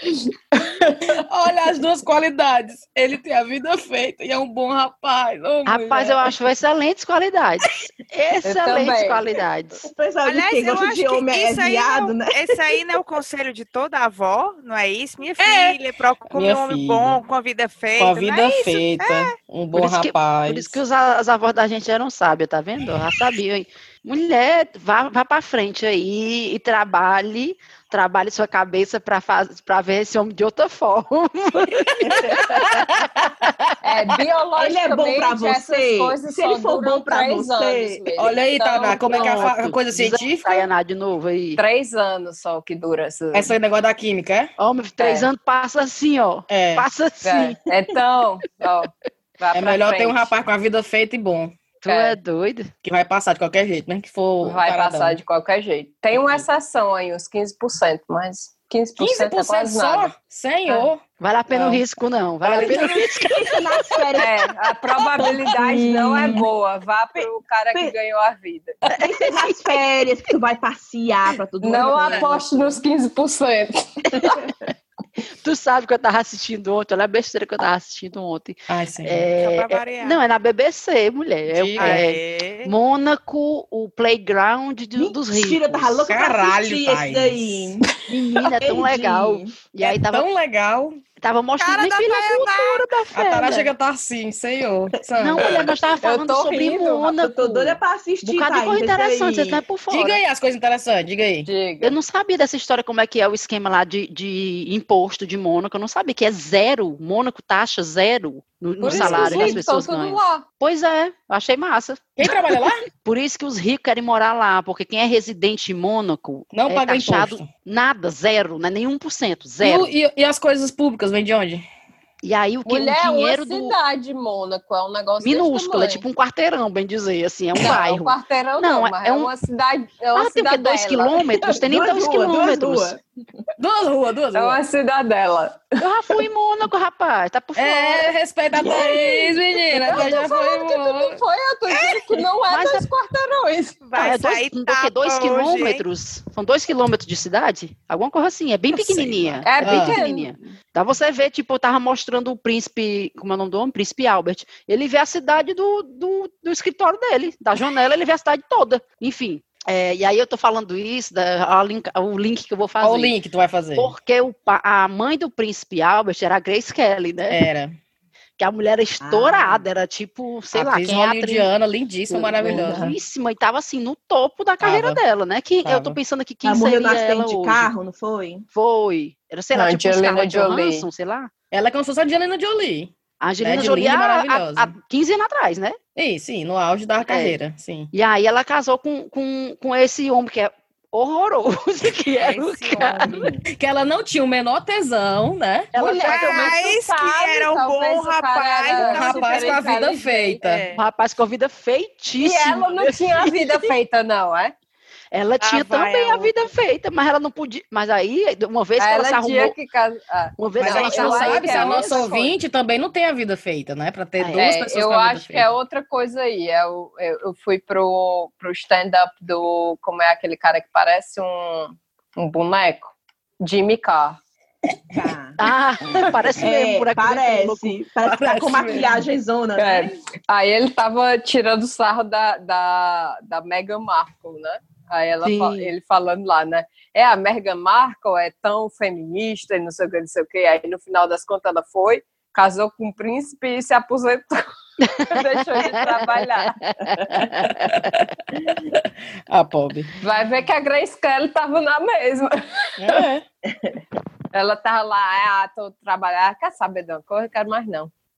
Olha as duas qualidades. Ele tem a vida feita e é um bom rapaz. Oh, rapaz, mulher. eu acho excelentes qualidades. Excelentes qualidades. O pessoal Aliás, de quem gosta de homem é viado, não, né? Esse aí não é o conselho de toda avó, não é isso? Minha é. filha, procura um homem bom, com a vida feita. Com a vida é feita, é. um bom por rapaz. Que, por isso que os, as avós da gente eram sábias, tá vendo? Já sabiam. Mulher, vá, vá para frente aí e trabalhe trabalhe sua cabeça para ver esse homem de outra forma. É, biologicamente, ele é bom para você. Se ele for bom para você, olha aí, então, como é que é a, coisa científica? Tayaná de novo aí. Três anos só que dura essa. Essa é o negócio da química, é? Homem, três é. anos passa assim, ó. É. Passa assim. É. Então, ó, é melhor frente. ter um rapaz com a vida feita e bom. Tu é. é doido? Que vai passar de qualquer jeito, nem que for. Vai paradão. passar de qualquer jeito. Tem uma exceção aí, uns 15%, mas 15%, 15% é quase só? nada. Senhor! É. Vale a pena o risco, não. Vale, vale a pena o risco. é, a probabilidade não é boa. Vá para o cara que ganhou a vida. Tem que nas férias que tu vai passear para tudo. Não aposte nos 15%. Tu sabe que eu tava assistindo ontem, olha a besteira que eu tava assistindo ontem. Ai, sim. É, é, não, é na BBC, mulher. É, é Mônaco, o playground do, dos ricos. Mentira, tava louca Caralho, pra assistir daí. Menina, é tão legal. E aí é tava... tão legal. Tava mostrando Cara, filha, a cultura da fé. A Tara chega tá assim, senhor. Não, mulher, nós tava falando sobre rindo, Mônaco. Eu tô doida pra assistir. Um bocado de coisa interessante, você tá por fora. Diga aí as coisas interessantes, diga aí. Diga. Eu não sabia dessa história, como é que é o esquema lá de, de imposto de Mônaco. Eu não sabia que é zero. Mônaco, taxa zero no, no salário que as pessoas ganham. Lá. Pois é, achei massa. Quem trabalha lá? Por isso que os ricos querem morar lá, porque quem é residente em Mônaco não é paga taxado imposto. nada, zero, não é nenhum por cento, zero. E, e, e as coisas públicas vêm de onde? E aí o que Mulher, o dinheiro é uma cidade, Mônaco, é um negócio minúsculo, é tipo um quarteirão, bem dizer, assim, é um não, bairro. Um quarteirão não, não é, é, um... uma cidade, é uma ah, tem o quê? Dois quilômetros? Tem nem dois quilômetros. Duas ruas, duas ruas. É uma cidadela. Eu já fui em Mônaco, rapaz. Tá por é, fora. É, respeita a Thaís, menina. Eu já Mônaco. Foi, eu tô dizendo que não é Mas dois é... quarteirões. Vai é dois, tá dois quilômetros. São dois quilômetros de cidade? Alguma coisa assim. É bem eu pequenininha. Sei, é bem ah. pequenininha. Dá você ver, tipo, eu tava mostrando o príncipe, como é o nome do homem? Príncipe Albert. Ele vê a cidade do, do, do escritório dele. Da janela, ele vê a cidade toda. Enfim, é, e aí eu tô falando isso, da, link, o link que eu vou fazer. Qual o link que tu vai fazer? Porque o, a mãe do príncipe Albert era a Grace Kelly, né? Era. Que a mulher era estourada, ah. era tipo, sei a lá, quem é atriz... lindíssima, maravilhosa. Lindíssima, e tava assim, no topo da carreira Tava. dela, né? Que Tava. eu tô pensando aqui, quem ela seria ela de hoje? carro, não foi? Foi. Era, sei lá, não, tipo, Angelina Jolie. sei lá. Ela é como se fosse a Angelina Jolie. A Angelina né? Jolie há, há 15 anos atrás, né? Sim, sim, no auge da é. carreira, sim. E aí ela casou com, com, com esse homem que é horroroso que era o cara. Que ela não tinha o menor tesão, né? Ela Mulher, que era um bom rapaz. Um rapaz com a vida feita. É. Um rapaz com a vida feitíssima. E ela não tinha a vida feita, não, é? Ela tinha ah, também a vida feita, mas ela não podia. Mas aí, uma vez que ela, ela se arrumou. Que... Ah. Uma vez mas a gente não sabe se a nossa ouvinte também não tem a vida feita, né? Para ter é, duas pessoas. Eu acho que é outra coisa aí. Eu, é eu, eu fui pro, pro stand-up do. Como é aquele cara que parece um, um boneco? Jimmy Carr. Ah, parece é, mesmo, por aqui. Parece, parece, parece que tá com maquiagem zona, né? É. Aí ele tava tirando sarro da, da, da Meghan Markle, né? Aí ela, ele falando lá, né? É, a Meghan Markle é tão feminista e não sei o que, não sei o que. Aí no final das contas ela foi, casou com um príncipe e se aposentou. Deixou de trabalhar. ah, pobre. Vai ver que a Grace Kelly tava na mesma. É. Ela tava lá, ah, tô trabalhando, quer saber de uma coisa? Quero mais não.